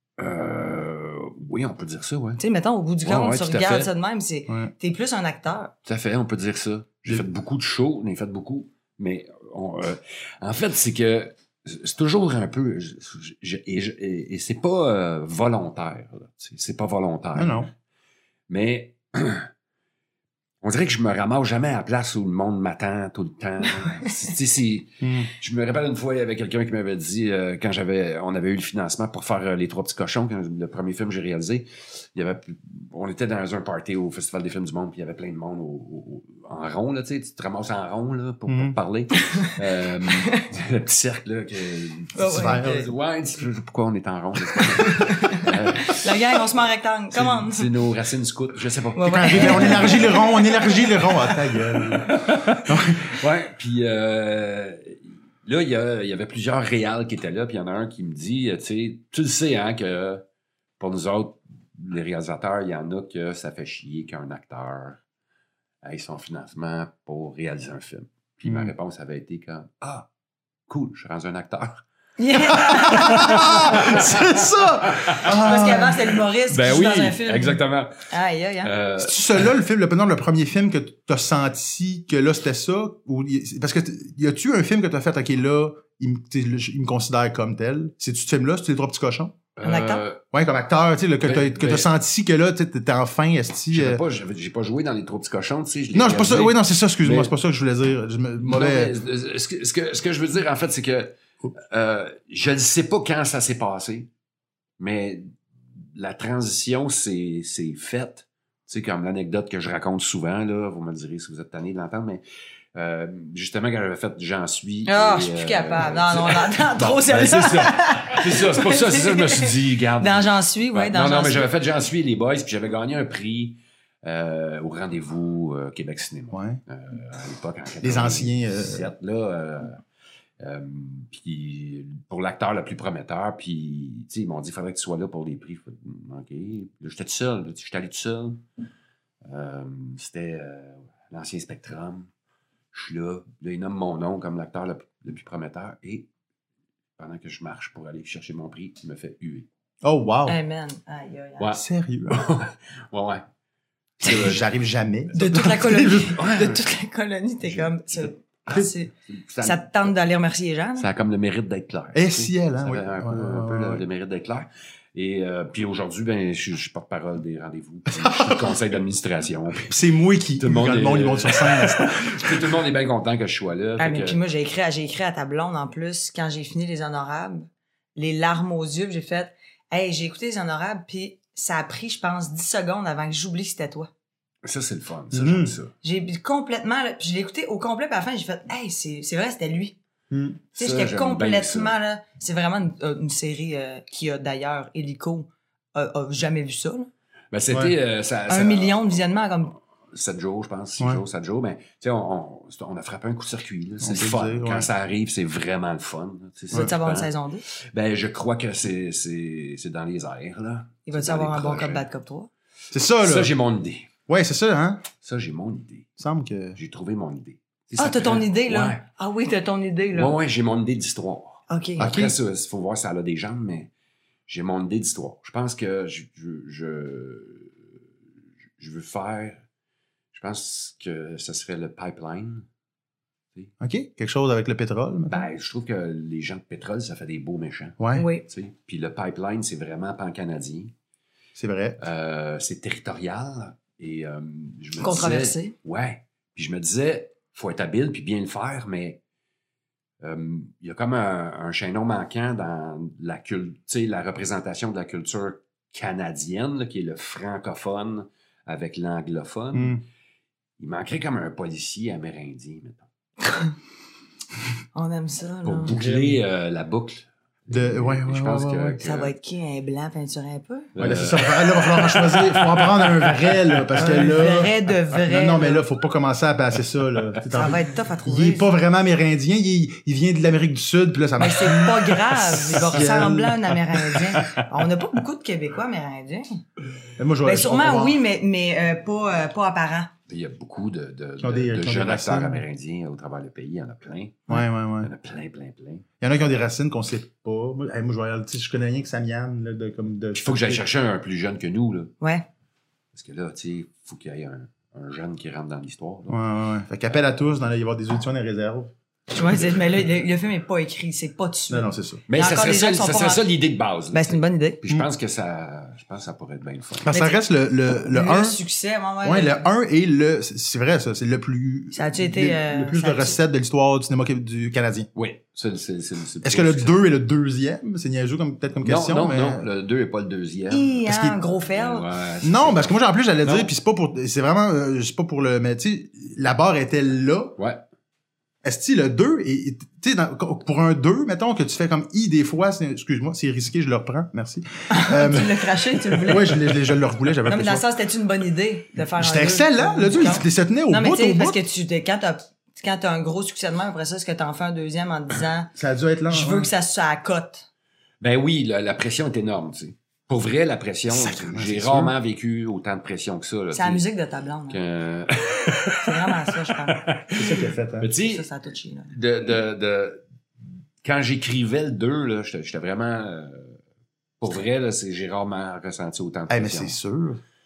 Euh, oui, on peut dire ça, ouais. Tu sais, mettons, au bout du Ouais, compte, ouais, tu tout à regardes fait. ça de même, c'est Ouais. t'es plus un acteur. Tout à fait, on peut dire ça. J'ai J'ai- fait beaucoup de shows, j'en ai fait beaucoup. Mais on, euh, en fait, c'est que c'est toujours un peu. je- je- je- et je- et et c'est pas euh, volontaire. là. C'est c'est pas volontaire. Non, non. Mais on dirait que je me ramasse jamais à la place où le monde m'attend tout le temps. C'est- tu sais, c'est- Hmm. je me rappelle une fois, il y avait quelqu'un qui m'avait dit, euh, quand j'avais, on avait eu le financement pour faire euh, Les Trois Petits Cochons, quand- le premier film que j'ai réalisé, il y avait, plus- on était dans un party au Festival des Films du Monde, puis il y avait plein de monde au- au- en rond, là, tu sais, tu te ramasses en rond là, pour, pour Mm-hmm. Mhm. parler. Euh, le petit cercle, là, que, Ah ouais, Ouais, tu- pourquoi on est en rond? c'est pas- Euh, La gang, on se met en rectangle. c'est- Comment? C'est nos racines scouts, je sais pas. Ouais, Quand on arrive, on élargit le rond, on élargit le rond. Ah, ta gueule. Ouais, puis euh, Là, il y, a- il y avait plusieurs réals qui étaient là, puis il y en a un qui me dit, euh, tu sais, tu le sais, hein, que pour nous autres, les réalisateurs, il y en a que ça fait chier qu'un acteur ait son financement pour réaliser un film. Puis ma Hmm. Mm. réponse avait été comme, ah, cool, je suis rendu un acteur. c'est ça! Parce qu'avant, c'était l'humoriste qui joue dans un film. Ben Ah, exactement. Aïe, hein. aïe, aïe. Euh, C'est-tu celui-là, le film, le, non, le premier film que t'as senti que là, c'était ça? Ou, y- parce que t- y a-tu un film que t'as fait, OK, là, il me, t'es- le- il me considère comme tel? C'est-tu ce film-là? C'est les trois petits cochons? Un acteur? euh, Ouais, comme acteur, tu sais, là, que Ben, t'as que ben- t'as senti que là, tu sais, t'étais enfin esti. j'avais euh, pas- j'avais- J'ai pas, joué dans les trop petits cochons, tu sais. je l'ai Non, c'est pas ça. réalisé. Oui, non, c'est ça, excuse-moi, Mais- c'est pas ça que je voulais dire. Je me- Non, mauvais- mais, euh, ce, que, ce que- ce que je veux dire, en fait, c'est que euh, je ne sais pas quand ça s'est passé, mais la transition, c'est c'est faite. Tu sais, comme l'anecdote que je raconte souvent, là, vous me le direz si vous êtes tanné de l'entendre, mais euh, justement, quand j'avais fait J'en suis. Ah, et, je suis plus euh, capable. Non, non, on entend Bon, trop ben, celle-là. C'est ça. C'est ça. C'est pour ça, c'est ça que je me suis dit, garde. Dans J'en suis, oui, Ouais, dans non, non, J'en mais suis. j'avais fait J'en suis les boys, puis j'avais gagné un prix euh, au rendez-vous euh, Québec Cinéma Ouais. à l'époque. en Les anciens, euh, 97, là, euh, euh, puis pour l'acteur le plus prometteur, puis tu sais, ils m'ont dit il faudrait que tu sois là pour les prix. Fait que, mm, OK. Là, j'étais tout seul, là, tu sais, j'étais allé tout seul. Euh, C'était euh, l'ancien Spectrum. Je suis là. Là, ils nomment mon nom comme l'acteur le, le plus prometteur. Et pendant que je marche pour aller chercher mon prix, il me fait huer. Oh, wow. Amen. Aïe, aïe, aïe. Ouais, Sérieux. ouais, ouais. Euh, J'arrive jamais. De toute la colonie. de toute la colonie, t'es Je- comme. je- c'est- ah, c'est- Ça- Ça te tente d'aller remercier les gens, là? Ça a comme le mérite d'être clair. Eh, Tu sais, ciel, hein, ça oui. avait Un peu, Ouais, un ouais, peu le, ouais. le mérite d'être clair. Et euh, puis aujourd'hui, ben, je, je suis porte-parole des rendez-vous. puis Je suis le conseil d'administration. puis C'est moi qui. Tout le monde quand le est- euh, monde il monte sur scène. tout le monde est bien content que je sois là. Ah, fait mais que- puis moi, j'ai écrit, à- j'ai écrit à ta blonde, en plus, quand j'ai fini Les Honorables, les larmes aux yeux, puis j'ai fait, hey, j'ai écouté Les Honorables, puis ça a pris, je pense, 10 secondes avant que j'oublie que c'était toi. ça, c'est le fun. Ça, Mhm. j'aime ça. J'ai complètement, là, puis je l'ai écouté au complet, puis à la fin, j'ai fait, hey, c'est c'est vrai, c'était lui. Hmm. Tu sais, Ça, j'étais j'aime bien complètement ça. là. C'est vraiment une, euh, une série euh, qui a d'ailleurs Helico euh, a jamais vu ça. là. Ben, c'était. Ouais. euh, ça- Un ça- million de visionnements comme 7 jours, je pense, 6 Ouais. jours, 7 jours. Mais tu sais, on, on- on a frappé un coup de circuit. là. C'est On le peut le fun. dire, ouais. Quand ça arrive, c'est vraiment le fun. là. Tu sais, ça va c'est avoir une le fun. saison 2. Ben, je crois que c'est c'est- c'est dans les airs. Là. Il va tu Dans avoir les un bon projets. cop bad cop 3. C'est ça, Ça, là. j'ai mon idée. ouais, c'est ça, hein. Ça, j'ai mon idée. Il semble que. J'ai trouvé mon idée. Tu sais, Ah, ça t'as prend- ton idée là. Ouais. Ah oui, t'as ton idée là. Ouais, ouais, j'ai mon idée d'histoire. OK. Ah. Après ça, il faut voir si elle a des jambes, mais j'ai mon idée d'histoire. Je pense que je, je, je, je veux faire. Je pense que ce serait le pipeline. OK? Quelque chose avec le pétrole. mettons. Ben, je trouve que les gens de pétrole, ça fait des beaux méchants. ouais, Oui. tu sais. Puis le pipeline, c'est vraiment pan-canadien. c'est vrai. Euh, c'est territorial. Et euh, je me disais- Controversé. Ouais. Puis je me disais, faut être habile puis bien le faire, mais euh, il y a comme un, un chaînon manquant dans la, cul- tu sais, la représentation de la culture canadienne, là, qui est le francophone avec Euh, l'anglophone. Hmm. Il manquerait comme un policier amérindien, mettons, On aime ça pour là. boucler euh, la boucle. De- ouais, Et ouais, je pense ouais, que- ouais. que, Ça va être qui un blanc peinturé un peu Ouais, là, c'est ça. euh, Là, va falloir en choisir. Faut en prendre un vrai, là. Parce que Un là. ah, vrai de vrai. Non, non, mais là, faut pas commencer à passer ça, là. T'es ça en- va être tough à Il trouver. est pas vraiment amérindien. Il, est- il vient de l'Amérique du Sud, puis là, ça Mais marche. c'est pas grave, il va Ciel. ressembler à un Amérindien. On n'a pas beaucoup de Québécois amérindiens. Moi, je vais- Ben, je vais sûrement voir. oui, mais, mais euh, pas, euh, pas apparent. il y a beaucoup de, de, Qui ont de- des- de qui ont des jeunes racines. acteurs amérindiens au travers du pays. Il y en a plein. Ouais, ouais, ouais. Il y en a plein, plein, plein. Il y en a qui ont des racines qu'on sait pas. Moi, hey, moi, je vais aller- tu sais, je connais rien que Samian, là, de, comme de. Il faut que j'aille chercher un plus jeune que nous, là. Ouais. Parce que là, tu sais, il faut qu'il y ait un, un jeune qui rentre dans l'histoire. là. Ouais, ouais, ouais. Fait qu'appel à tous, dans, il va y avoir des auditions dans les réserves. Tu vois, c'est- mais là, le, le film est pas écrit, c'est pas dessus. Non, non, c'est ça. Mais Il y a ça encore serait des gens ça, qui sont ça pas serait ça rentrés. l'idée de base. là, Ben, c'est une bonne idée. Puis je Mm. pense que ça. Je pense que ça pourrait être bien le fun. Parce que ça Mais reste le, le, le 1. succès, ouais, ouais. Ouais, le 1 est le. c'est- C'est vrai, ça. C'est le plus. Ça a-tu Le, été, euh, le plus ça de a-tu- recettes de l'histoire du cinéma qué- du Canadien. Oui. c'est- c'est- c'est- c'est- Est-ce que le 2 est le deuxième C'est niaiseux comme, peut-être comme Non, question. Non, mais... non, le 2 n'est pas le deuxième. Hi, Parce hein, qu'il- un gros fer. Ouais, c'est- Non, parce que moi, en plus, j'allais Non. dire, puis c'est pas pour. C'est vraiment. euh, c'est pas pour le. Mais tu sais, la barre était là. Ouais. Est-ce que le 2 est- est- tu sais, dans- pour un 2, mettons que tu fais comme I des fois, c'est- excuse-moi, c'est risqué, je le reprends, merci. Euh, Tu l'as craché, tu le voulais. ouais, je, l'ai- je l'ai- je le revoulais, j'avais non, mais dans appelé le Ben, ça. sens, c'était une bonne idée de faire un J'étais deux? excellent, le 2, Non. il se tenait au Non, mais bout, tu sais, au parce bout. que tu, t'es- quand t'as Tu sais, Quand t'as un gros succès de même, après ça, est-ce que t'en fais un deuxième en te disant, Ça a dû être hein. long. je veux que ça soit à cote? Ben oui, la, la pression est énorme, tu sais. Pour vrai, la pression, Sacrément, j'ai c'est sûr. rarement vécu autant de pression que ça. là, C'est la tu sais, musique de ta blonde. hein. que- C'est vraiment ça, je pense. C'est ça qu'il a fait, hein. Mais tu sais, Ça, ça a touché, là. de, de, de- quand j'écrivais le 2, là, j'étais, j'étais vraiment... euh, pour vrai, là, c'est, j'ai rarement ressenti autant de Eh, mais pression. c'est sûr.